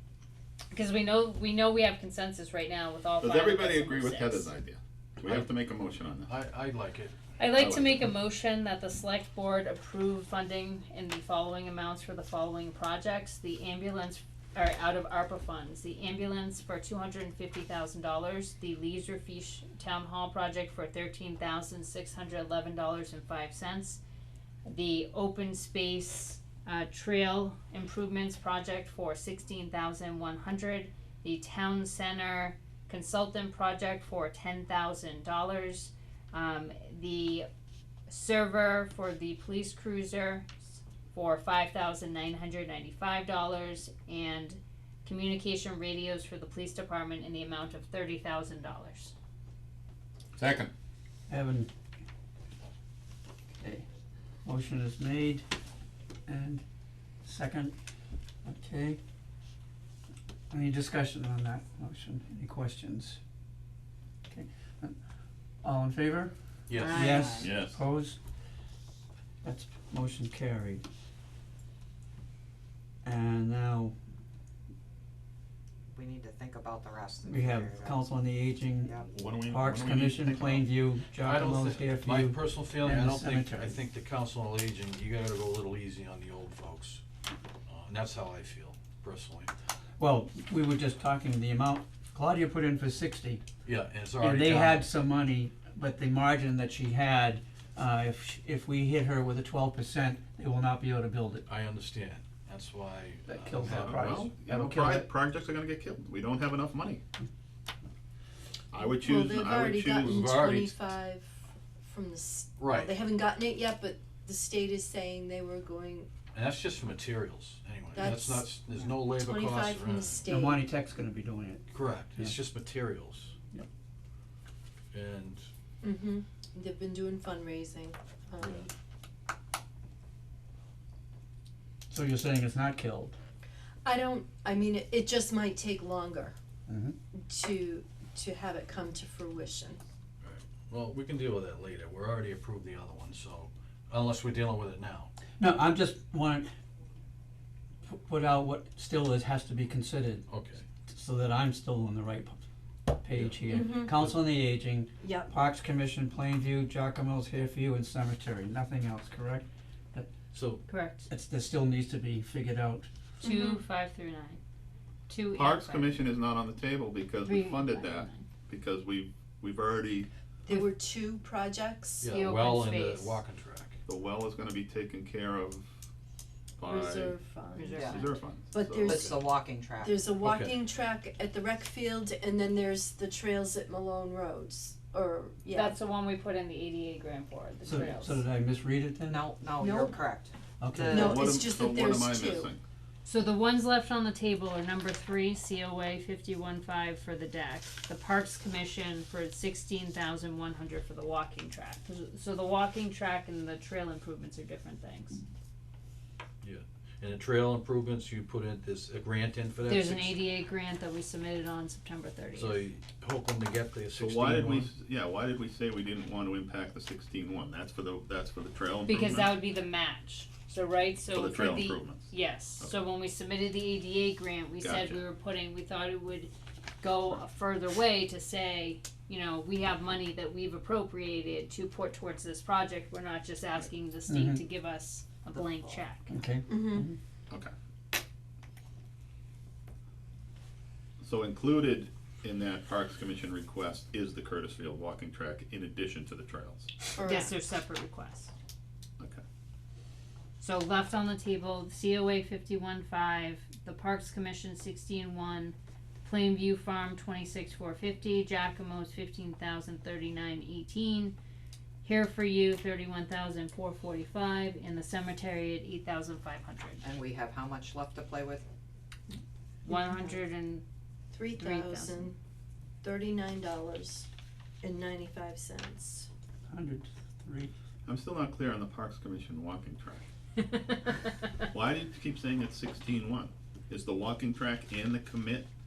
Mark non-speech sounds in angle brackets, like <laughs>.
Because we know we know we have consensus right now with all. Does five of everybody us on agree the with six. Heather's idea? Do we have to make a motion on this? I, I like it. I'd like I to like make a motion that the select board approve funding in the following amounts for the following projects. The ambulance, or out of ARPA funds, the ambulance for two hundred and fifty thousand dollars, the Leisure Fish Town Hall project for thirteen thousand six hundred eleven dollars and five cents. The open space, uh, trail improvements project for sixteen thousand one hundred. The town center consultant project for ten thousand dollars um, the server for the police cruiser for five thousand nine hundred ninety-five dollars, and communication radios for the police department in the amount of thirty thousand dollars. Second. Evan. Okay, motion is made and second, okay. Any discussion on that motion, any questions? Okay, uh, all in favor? Yes. Aye. Yes. Yes. Opposed? That's motion carried. And now We need to think about the rest of the we year. have though. Council on the Aging, Yep. What do we? what Parks do we need to Commission, think about? Plainview, I don't Jacomo's here think, for my you. personal feeling, I and don't think, I cemetery. think the council on aging, you gotta go a little easy on the old folks. Uh, And that's how I feel personally. Well, we were just talking, the amount Claudia put in for sixty, Yeah, and it's and already they down. had some money, but the margin that she had, uh, if, sh- if we hit her with a twelve percent, they will not be able to build it. I understand, that's why. That uh, kills that Uh, price. Well, you That'll know, kill pri- it. projects are gonna get killed. We don't have enough money. I would Well, choose, they've I would already gotten choose, We've already- twenty-five from the, s- well, Right. they haven't gotten it yet, but the state is saying they were going And that's just for materials, anyway, that's That's not, there's no labor costs or twenty-five from the anything. state. And Monty Tech's gonna be doing it. Correct, it's Yeah. just materials. Yep. And Mm-hmm, they've been doing fundraising, um, So you're saying it's not killed? I don't, I mean, it, it just might take longer Mm-hmm. to, to have it come to fruition. Well, we can deal with that later, we're already approved the other one, so, unless we're dealing with it now. No, I'm just want to put out what still is, has to be considered, Okay. so that I'm still on the right p- page here. Mhm. Council on the Aging, Yep, Parks Commission, Plainview, Giacomo's here for you, and Cemetery, nothing else, correct? So, Correct. It's, that still needs to be figured out. 2 five through nine. Two. and Parks five. Commission is not on the table because Three we and funded five through that, nine. because we, we've already, there were two projects, The yeah, open well, and the space. walking track. the well is gonna be taken care of by reserve fund. Reserve Yeah. reserve funds. But So- there's- It's the walking track. There's a walking track at the rec field, and then there's the trails at Malone Roads, or, yeah, That's the one we put in the eighty-eight grand for, the So, trails. so did I misread it then? No, no, No. you're correct. Okay. So No, what it's am- just so that what am there's I two. missing? So the ones left on the table are number three, COA fifty-one five for the deck, the Parks Commission for sixteen thousand one hundred for the walking track. So the walking track and the trail improvements are different things. And the trail improvements, you put in this, a grant in for that? There's an six- eighty-eight grant that we submitted on September thirtieth. So you hope them to get the So sixteen why did we, one? s- yeah, why did we say we didn't want to impact the sixteen one? That's for the, that's for the trail Because that improvements, would be the match, so right, for so the for trail the, improvements. yes, so when we submitted the ADA grant, we said Gotcha. we were putting, we thought it would go a further way to say, you know, we have money that we've appropriated to put towards this project, we're not just asking the state Mhm. to give us a blank check. Okay, mm-hmm. So included in that Parks Commission request is the Curtis Field walking track in addition to the trails. Yes, they're separate requests. Okay. So left on the table, COA fifty-one five, the Parks Commission sixteen one, Plainview Farm twenty-six four fifty, Giacomo's fifteen thousand thirty-nine eighteen, Here for You thirty-one thousand four forty-five, and the cemetery at eight thousand five hundred. And we have how much left to play with? One hundred and, <laughs> Three thousand thirty-nine dollars and ninety-five cents. hundred, three, I'm still not clear on the Parks Commission walking track. Why do you keep saying it's sixteen one? Is the walking track and the commit